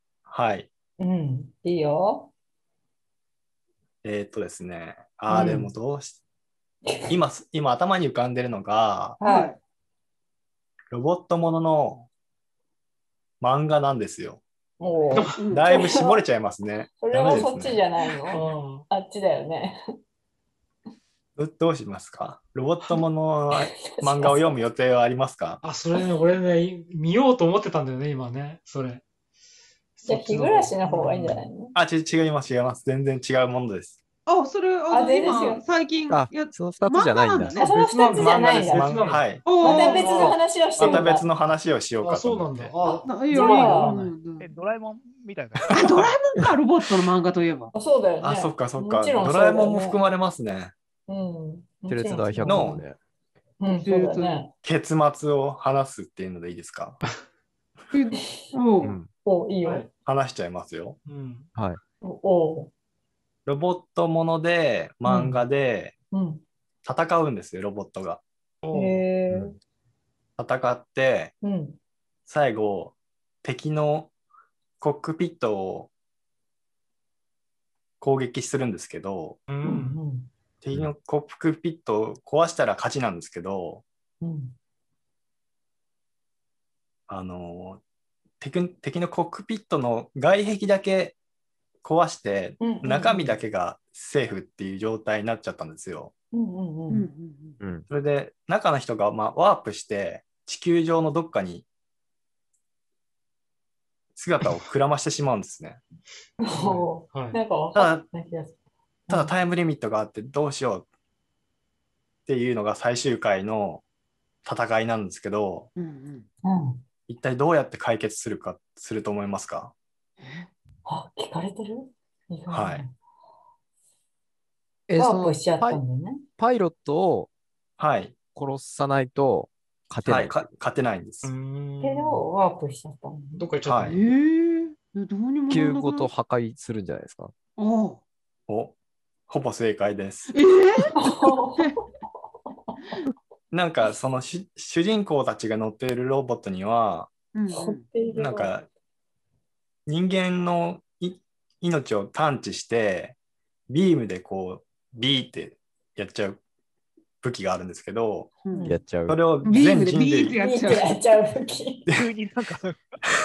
はい。うん。いいよ。えーっとですね。ああ、うんでもどうし、今、今頭に浮かんでるのが、はい。ロボットものの漫画なんですよ。もう、うんだいぶ絞れちゃいますね。 それダメはですそっちじゃないの。ああっちだよね。どどうしますかロボットものの漫画を読む予定はありますかーあ、それね、俺ね、い見ようと思ってたんだよね、今ね、それ。 じゃあ、日暮らしの方がいいんじゃないのあ、ち違います、違います。全然違うものです。あ、それ、ああの全然違う今、最近あやっ、その2つじゃないん漫画だな。んだあ、その二つじゃないん別だ。な漫画はい。まおーた別の話をしてまるたんだ。別の話をしようあ、かとそうな思っんだて。。あな、いいじゃよ、あいいよ。うんうんえドラえもんみたいな感あ、ドラえもんか、ロボットの漫画といえば。あそうだよね。あ、そっかそっか。もちろんドそうだラえよねもんも含まれますね。うん。テレツ大百科科ももねね。うん、そうだね。結末を話すっていうのでいいですかおう。うんお、いいーよ。話しちゃいますよ。うんうんお、おロボットもので、漫画でう。うん。戦うんですよ、ロボットが。へえ。戦って、うん。最後、敵のコックピットを攻撃するんですけど、う。うんん。敵のコックピットを壊したら勝ちなんですけど、うん。あの敵敵のコックピットの外壁だけ壊して、うん。中身だけがセーフっていう状態になっちゃったんですよ。うんうんううん。うんんうん。それで中の人が、まあ、ワープして地球上のどっかに姿をくらましてしまうんですね。もはう、い。なんか分かった気がする。ただタイムリミットがあってどうしようっていうのが最終回の戦いなんですけど、うんうん。うん。一体どうやって解決するか、すると思いますかあ、聞かれてる意外だなはいえワそーのプしちゃったパイんだよね。パイロットをはい。殺さないと勝ては、ないい。か勝てないんです。んけど、ワープしちゃったんだどっね。か行っちゃっえたはねいー、えどうにもな球んなくなごと破壊するんじゃないですか。おうお、ほぼ正解です。えー、 なんかそのし主人公たちが乗っているロボットには、うんうん凝っているなんわか人間のい命を探知して、ビームでこう、ビーってやっちゃう武器があるんですけど、うんやっちゃうそ。れをビー全ムで人ビーって類、やっ見ちて ゃう。やっちゃう時。急になんか、